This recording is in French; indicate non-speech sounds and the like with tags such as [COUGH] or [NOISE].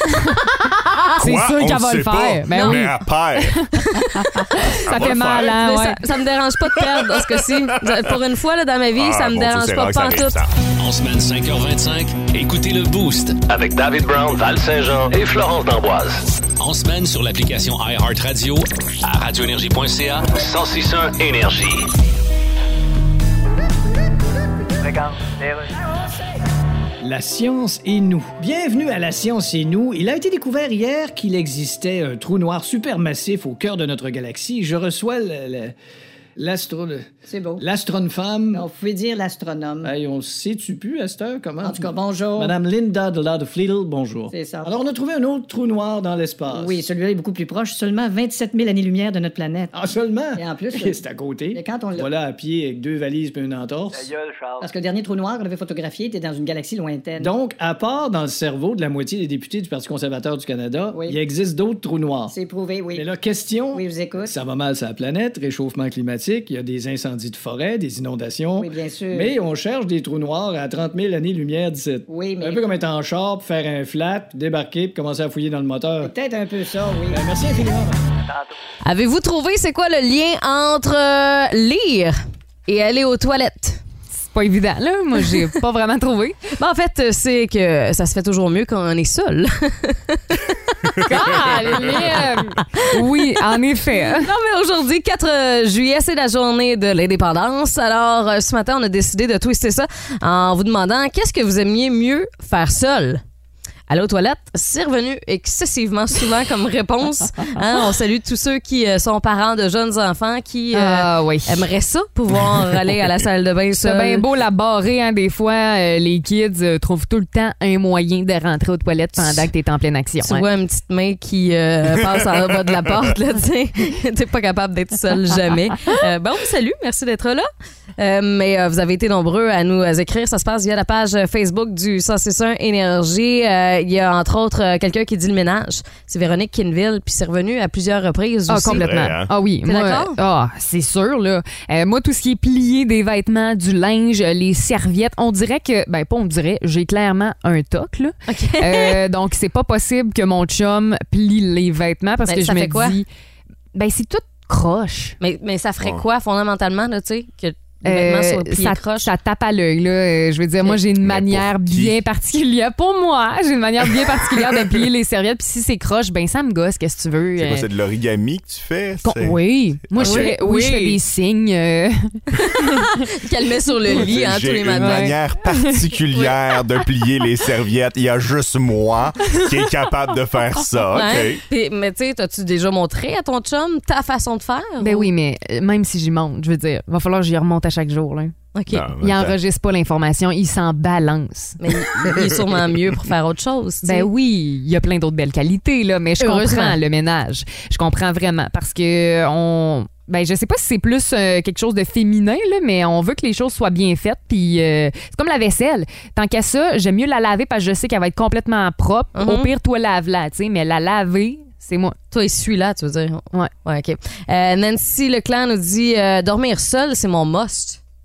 Ah, C'est Quoi? sûr On qu'elle va sait le pas. faire. Ben oui, Mais elle perd. ça va fait le mal, faire. hein, Mais ouais. ça, ça me dérange pas de perdre parce que si, pour une fois là, dans ma vie, [LAUGHS] Ah, ça me mon Dieu, dérange c'est pas, rare que ça pas en arrive, tout. ça. En semaine 5h25, écoutez le Boost. Avec David Brown, Val Saint-Jean et Florence d'Amboise. En semaine sur l'application iHeartRadio à radioénergie.ca. 1061 Énergie. La science et nous. Bienvenue à La science et nous. Il a été découvert hier qu'il existait un trou noir supermassif au cœur de notre galaxie. Je reçois le- le- l'astro... le- C'est beau. L'astrone femme. On pouvait dire l'astronome. Hey, on sait-tu plus à cette heure comment? En tout cas, bonjour. Madame Linda de Lade Fleedle, bonjour. C'est ça. Alors, on a trouvé un autre trou noir dans l'espace. Oui, celui-là est beaucoup plus proche, seulement 27 000 années-lumière de notre planète. Ah, seulement? Et en plus, [LAUGHS] Et c'est à côté. mais quand on l'a- Voilà, à pied, avec deux valises et une entorse. Parce que le dernier trou noir qu'on avait photographié était dans une galaxie lointaine. Donc, à part dans le cerveau de la moitié des députés du Parti conservateur du Canada, Oui. il existe d'autres trous noirs. C'est prouvé, oui. Mais la question, Oui, je vous écoute. ça va mal sur la planète, réchauffement climatique, il y a des incendies de forêt, des inondations. Oui, bien sûr. Mais on cherche des trous noirs à 30 000 années-lumière d'ici. Oui, mais- Un peu comme être en char, puis faire un flat, puis débarquer, puis commencer à fouiller dans le moteur. Peut-être un peu ça, oui. Ben, merci infiniment. Avez-vous trouvé c'est quoi le lien entre euh, lire et aller aux toilettes? C'est pas évident, là. Moi, [LAUGHS] j'ai pas vraiment trouvé. Ben, en fait, euh, c'est que ça se fait toujours mieux quand on est seul. Caroline! Ah, oui, en effet. non, mais aujourd'hui, 4 juillet, c'est la journée de l'indépendance. Alors, euh, ce matin, on a décidé de twister ça en vous demandant qu'est-ce que vous aimiez mieux faire seul? Aller aux toilettes, c'est revenu excessivement souvent comme réponse. Hein, on salue tous ceux qui euh, sont parents de jeunes enfants qui euh, Ah oui. aimeraient ça, pouvoir aller à la salle de bain C'est seul. bien beau la barrer, hein, des fois. euh, les kids euh, trouvent tout le temps un moyen de rentrer aux toilettes pendant que t'es en pleine action. Tu hein. vois une petite main qui [LAUGHS] euh, passe en bas de la porte, là, tu sais. [LAUGHS] T'es pas capable d'être seul jamais. Euh, bon, salut, merci d'être là. Euh, mais euh, vous avez été nombreux à nous euh, écrire. Ça se passe via la page euh, Facebook du 161 Énergie. Euh, Il y a entre autres euh, quelqu'un qui dit le ménage. C'est Véronique Kinville, puis c'est revenu à plusieurs reprises Ah, aussi. complètement. vrai, hein? Ah oui. T'es moi, d'accord? euh, Ah, c'est sûr, là. Euh, moi, tout ce qui est plié des vêtements, du linge, euh, les serviettes, on dirait que, ben, pas on dirait, j'ai clairement un toc, là. Euh, donc, c'est pas possible que mon chum plie les vêtements parce Mais que ça je me fait quoi? dis, ben, c'est tout croche. Mais, mais ça ferait Ouais. quoi fondamentalement, là, tu sais, que les vêtements soient Euh, pliés ça, croche? ça tape à l'œil. là. Euh, Je veux dire, moi, j'ai une Mais manière pour qui? bien particulière. Pour moi, j'ai une manière bien particulière de plier les serviettes. Puis si c'est croche, ben ça me gosse, qu'est-ce que tu veux. C'est quoi, Euh, c'est de l'origami que tu fais? con- [LAUGHS] C'est- oui, moi je Oui, fais, oui, je fais oui. des signes. euh, Qu'elle met sur [LAUGHS] le lit hein, tous J'ai les une matins. [LAUGHS] manière particulière de plier les serviettes. Il y a juste moi qui est capable de faire ça. OK. Hein? Puis- mais tu sais, t'as-tu déjà montré à ton chum ta façon de faire? Ben Oh. Ou- oui, mais euh, même si j'y monte, je veux dire, va falloir que j'y remonte à chaque jour. Là. OK. Non, en Il même temps. enregistre pas l'information, il s'en balance. Mais il il est sûrement mieux pour faire autre chose. tu sais. Ben oui, il y a plein d'autres belles qualités, là, mais je Heureusement. comprends le ménage. Je comprends vraiment parce que euh, on. Ben, je sais pas si c'est plus euh, quelque chose de féminin, là, mais on veut que les choses soient bien faites. Puis euh, c'est comme la vaisselle. Tant qu'à ça, j'aime mieux la laver parce que je sais qu'elle va être complètement propre. Au Mhm. pire, toi, lave-la, tu sais, mais la laver, c'est moi. Toi, il suit là, tu veux dire. Ouais. Ouais, OK. Euh, Nancy Leclerc nous dit euh, Dormir seul, c'est mon must.